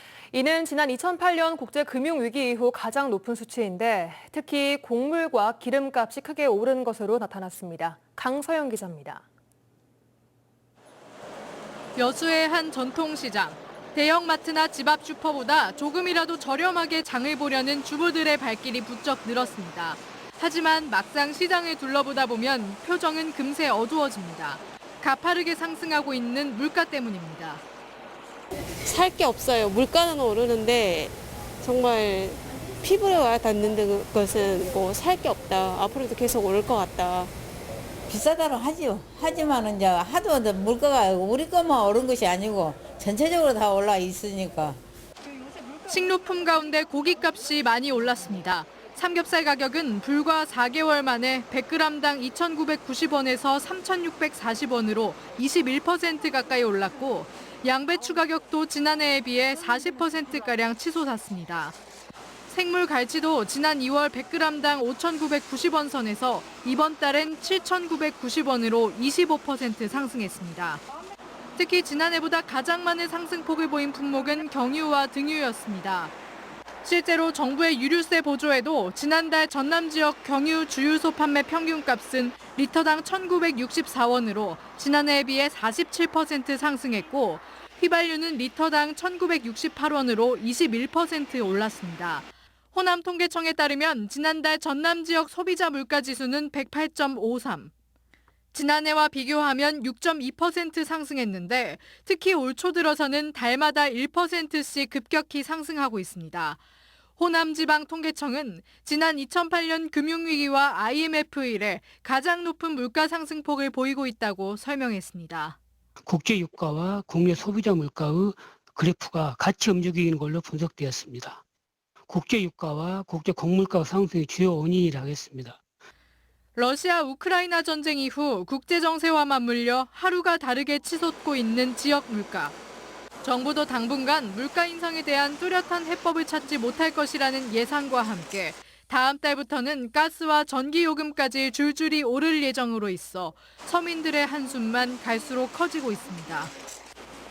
이는 지난 2008년 국제 금융 위기 이후 가장 높은 수치인데 특히 곡물과 기름값이 크게 오른 것으로 나타났습니다. 강서영 기자입니다. 여수의 한 전통시장. 대형마트나 집 앞 슈퍼보다 조금이라도 저렴하게 장을 보려는 주부들의 발길이 부쩍 늘었습니다. 하지만 막상 시장을 둘러보다 보면 표정은 금세 어두워집니다. 가파르게 상승하고 있는 물가 때문입니다. 살 게 없어요. 물가는 오르는데 정말 피부에 와 닿는 것은 뭐 살 게 없다. 앞으로도 계속 오를 것 같다. 비싸다로 하지요. 하지만 이제 하도 물가가 우리 것만 오른 것이 아니고 전체적으로 다 올라 있으니까. 식료품 가운데 고기값이 많이 올랐습니다. 삼겹살 가격은 불과 4개월 만에 100g당 2,990원에서 3,640원으로 21% 가까이 올랐고 양배추 가격도 지난해에 비해 40%가량 치솟았습니다. 생물 갈치도 지난 2월 100g당 5,990원 선에서 이번 달엔 7,990원으로 25% 상승했습니다. 특히 지난해보다 가장 많은 상승폭을 보인 품목은 경유와 등유였습니다. 실제로 정부의 유류세 보조에도 지난달 전남 지역 경유 주유소 판매 평균값은 리터당 1,964원으로 지난해에 비해 47% 상승했고 휘발유는 리터당 1,968원으로 21% 올랐습니다. 호남 통계청에 따르면 지난달 전남 지역 소비자 물가 지수는 108.53. 지난해와 비교하면 6.2% 상승했는데 특히 올 초 들어서는 달마다 1%씩 급격히 상승하고 있습니다. 호남지방통계청은 지난 2008년 금융위기와 IMF 이래 가장 높은 물가 상승폭을 보이고 있다고 설명했습니다. 국제 유가와 국내 소비자 물가의 그래프가 같이 움직이는 걸로 분석되었습니다. 국제 유가와 국제 곡물가 상승의 주요 원인이라 하겠습니다. 러시아 우크라이나 전쟁 이후 국제 정세와 맞물려 하루가 다르게 치솟고 있는 지역 물가. 정부도 당분간 물가 인상에 대한 뚜렷한 해법을 찾지 못할 것이라는 예상과 함께 다음 달부터는 가스와 전기 요금까지 줄줄이 오를 예정으로 있어 서민들의 한숨만 갈수록 커지고 있습니다.